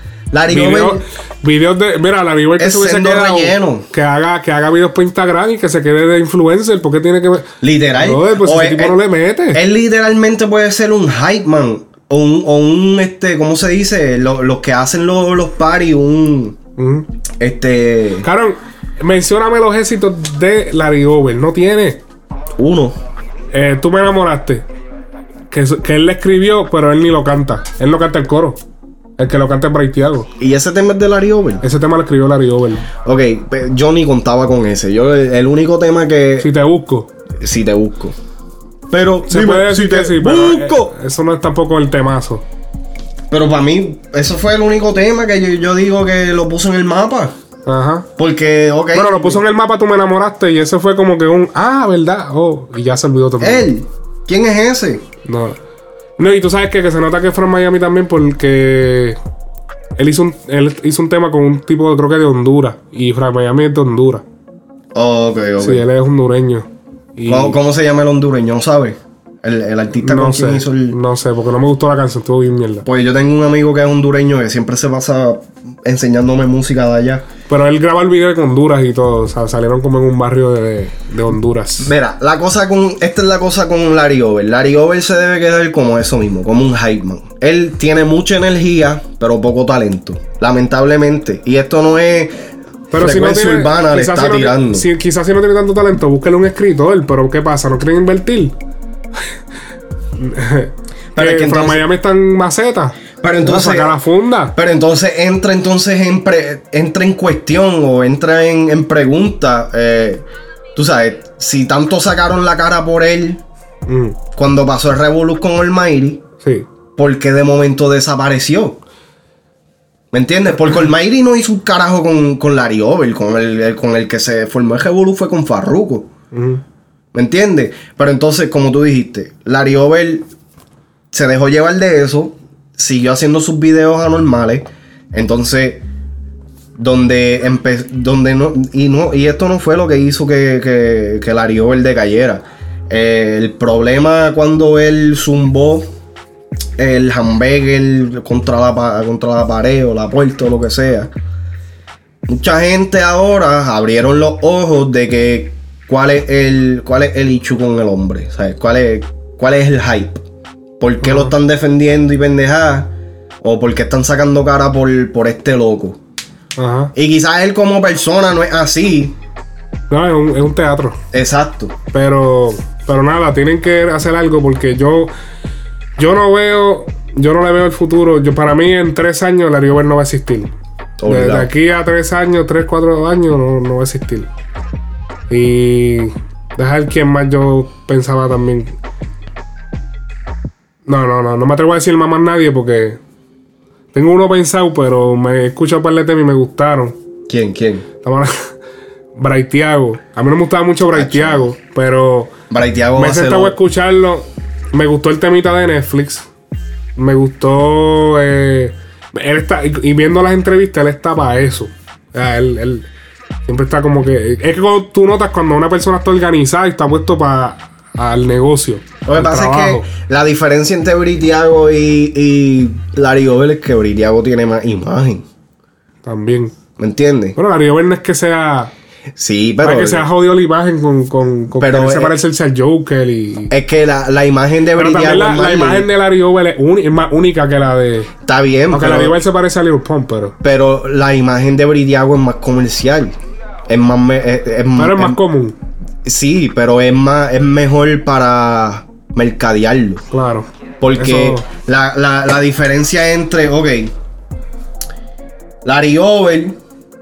Larry Video- Over Videos de. Mira, Larry Over que se hubiese quedado. relleno. Que haga, que haga videos por Instagram y que se quede de influencer. porque tiene que ver? Literal. Brother, pues O ese es- tipo no le mete. Él literalmente puede ser un hype man. O un, o un este, ¿cómo se dice? Lo- Los que hacen los, los parties, un. Este. Caron, mencióname los éxitos de Larry Over. No tiene. Uno. Eh, tú me enamoraste. Que, que él le escribió, pero él ni lo canta. Él no canta el coro. El que lo canta es Bray Thiago. ¿Y ese tema es de Larry Over? Ese tema lo escribió Larry Over. Ok, yo ni contaba con ese. Yo, el, único tema que. Si te busco. Si te busco. Pero. Se dime, puede decir si te que sí, pero busco. eh, eso no es tampoco el temazo. Pero para mí, eso fue el único tema que yo, yo digo que lo puso en el mapa. Ajá. Porque, ok. Bueno, lo puso en el mapa, tú me enamoraste y ese fue como que un. Ah, ¿verdad? Oh, y ya se olvidó todo. Él. ¿Quién es ese? No. No, y tú sabes que, que se nota que es from Miami también porque él hizo un, él hizo un tema con un tipo, creo que de Honduras. Y from Miami es de Honduras. ok, ok. Sí, él es hondureño. Y ¿Cómo, cómo se llama el hondureño? ¿No sabes? El, el artista no con quien sé, hizo el. no sé, porque no me gustó la canción, estuvo bien mierda. Pues yo tengo un amigo que es hondureño que siempre se pasa enseñándome música de allá. Pero él graba el video con Honduras y todo. O sea, salieron como en un barrio de, de Honduras. Mira, la cosa con. Esta es la cosa con Larry Over. Larry Over se debe quedar como eso mismo, como un hype man. Él tiene mucha energía, pero poco talento. Lamentablemente. Y esto no es. Pero si no tiene, urbana le está si no tirando. si- quizás si no tiene tanto talento, búsquele un escritor. Pero ¿qué pasa? ¿No quieren invertir? Pero que From entonces- Miami está en maceta. Pero entonces. Saca la funda. Pero entonces entra entonces en pre- entra en cuestión o entra en, en pregunta. eh, tú sabes, si tanto sacaron la cara por él Mm, cuando pasó el Revolus con Almighty, sí. ¿por qué de momento desapareció? ¿Me entiendes? Porque Almighty no hizo un carajo con, con Larry Over, con el, el- con el que se formó el Revolus fue con Farruko. Mm. ¿Me entiendes? Pero entonces, como tú dijiste, Larry Over se dejó llevar de eso, siguió haciendo sus videos anormales. Entonces, donde empe- donde no y no y esto no fue lo que hizo que, que, que Larry Over decayera. Eh, el problema cuando él zumbó el hamburger contra la, contra la pared o la puerta o lo que sea. Mucha gente ahora abrieron los ojos de que cuál es el cuál es el issue con el hombre, ¿sabes? ¿Cuál es cuál es el hype? ¿Por qué lo están defendiendo y pendejadas? ¿O por qué están sacando cara por, por este loco? Ajá. Y quizás él como persona no es así. No, es un, es un teatro. Exacto. Pero, pero nada, tienen que hacer algo porque yo, yo no veo, yo no le veo el futuro. Yo para mí en tres años Larry Over no va a existir. Desde Obligado. aquí a tres años, tres, cuatro años no, no va a existir. Y dejar quién más yo pensaba también. No, no, no, no me atrevo a decir más más nadie porque tengo uno pensado, pero me escucho un par de temas y me gustaron. ¿Quién? ¿Quién? Braithiago. A mí no me gustaba mucho Braithiago, pero Braithiago me he a sentado a lo- escucharlo. Me gustó el temita de Netflix. Me gustó. eh, él está, y, viendo las entrevistas, él está para eso. O sea, él, él siempre está como que. Es que cuando tú notas cuando una persona está organizada y está puesto para al negocio. Lo que pasa trabajo. es que la diferencia entre Britiago y, y Larry Over es que Britiago tiene más imagen. También. ¿Me entiendes? Bueno, Larry Over no es que sea. Sí, Pero pero. que se ha jodido la imagen con, con, con Pero, querer eh, parecerse al Joker y. Es que la, la imagen de Pero Britiago también la, imagen de Larry Over es más única que la de. Está bien, Aunque pero, Larry Over se parece a Little Pump, pero. pero la imagen de Britiago es más comercial. Es más. me- es, es Pero es más común. Sí, pero es más. Es mejor para mercadearlo. Claro. Porque Eso- la, la, la diferencia entre, ok, Larry Over,